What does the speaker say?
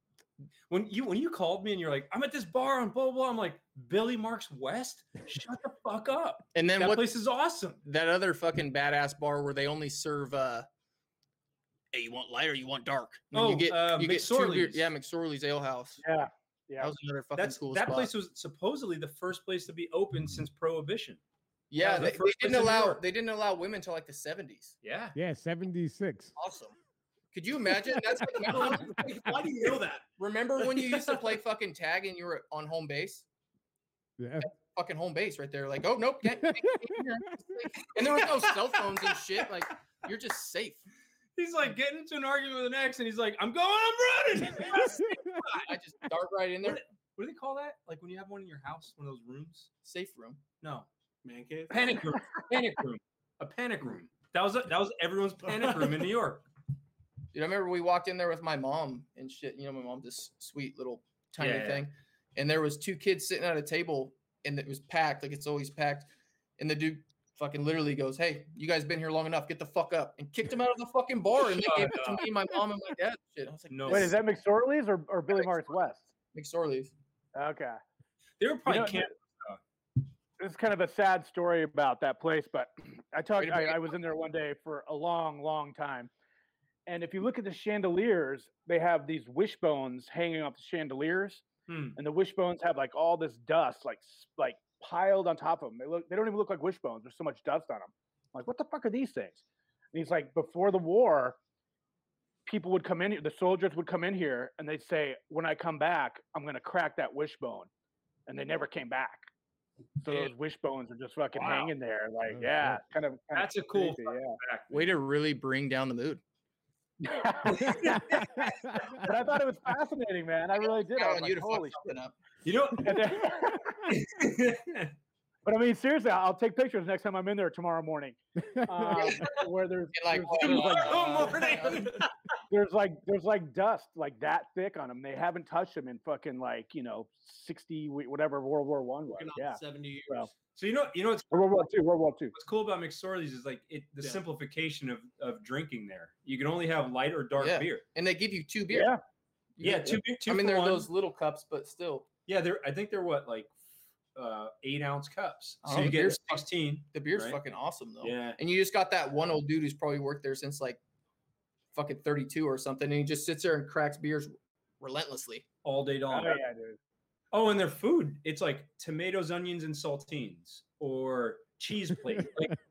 When you when you called me and you're like, I'm at this bar on blah blah, blah," I'm like, Billy Marks West, shut the fuck up. and then that what place is awesome. that other fucking badass bar where they only serve uh hey you want light or you want dark And Oh, you get uh, you get two beer- McSorley's. yeah mcsorley's ale house Yeah. Yeah. that was another fucking That's cool that spot. place was supposedly the first place to be open since Prohibition. was yeah the they, they first place didn't in New allow York. they didn't allow women until like the 70s Yeah. Yeah, seventy six. awesome could you imagine that's like, remember, when- Why do you know that? remember when you used to play fucking tag and you were on home base Yeah. fucking home base right there like oh nope can't- can't get in here. and there was no cell phones and shit like you're just safe He's like getting into an argument with an ex, and he's like, "I'm going, I'm running." i just dart right in there what do they call that? Like when you have one in your house, one of those rooms? safe room No, Man cave. panic room, panic room, a panic room. That was that was everyone's panic room in New York. Dude, I remember we walked in there with my mom and shit. You know, my mom, this sweet little tiny Yeah, yeah. thing. And there was two kids sitting at a table and it was packed, like it's always packed. And the dude fucking literally goes, Hey, you guys been here long enough, get the fuck up and kicked him out of the fucking bar. And they gave it to me, my mom, and my dad. and Shit. I was like, No, Wait, is that McSorley's or, or Billy Alex Marks West? McSorley's. Okay. they were probably know, camp. This is kind of a sad story about that place, but I talked. to I, bring it I was in there one day for a long, long time, and if you look at the chandeliers, they have these wishbones hanging off the chandeliers, Hmm. and the wishbones have like all this dust, like s- like piled on top of them. They look. They don't even look like wishbones. There's so much dust on them. like, what the fuck are these things? And he's like, before the war, people would come in here. The soldiers would come in here, and they'd say, "When I come back, I'm gonna crack that wishbone," and they never came back. So Damn. those wishbones are just fucking Wow. hanging there, like Oh, yeah, shit. kind of. kind of That's a cool creepy, Way to really bring down the mood. yeah. but I thought it was fascinating, man. I really did. I was Telling you like, to fuck holy something up. You know, shit. but I mean, seriously, I'll take pictures next time I'm in there tomorrow morning, um, where there's And like, there's- what, there's, uh, like, morning. there's like there's like dust like that thick on them. They haven't touched them in fucking like you know sixty wh- whatever World War One was. Yeah, 70 years. Well, so you know, you know what's, or World War Two. World War Two. what's cool about McSorley's is like it the Yeah. simplification of of drinking there. You can only have light or dark Yeah. beer. And they give you two beers. Yeah, Yeah, two beer. Two I mean, for they're one. those little cups, but still, Yeah, they're. I think they're what like uh eight ounce cups. I So don't you know, beer's get fuck- sixteen. the beer's Right. fucking awesome though. Yeah. and you just got that one old dude who's probably worked there since like fucking 32 or something and he just sits there and cracks beers relentlessly all day long. oh yeah, dude. Oh, and their food, it's like tomatoes, onions, and saltines or cheese plate. Like,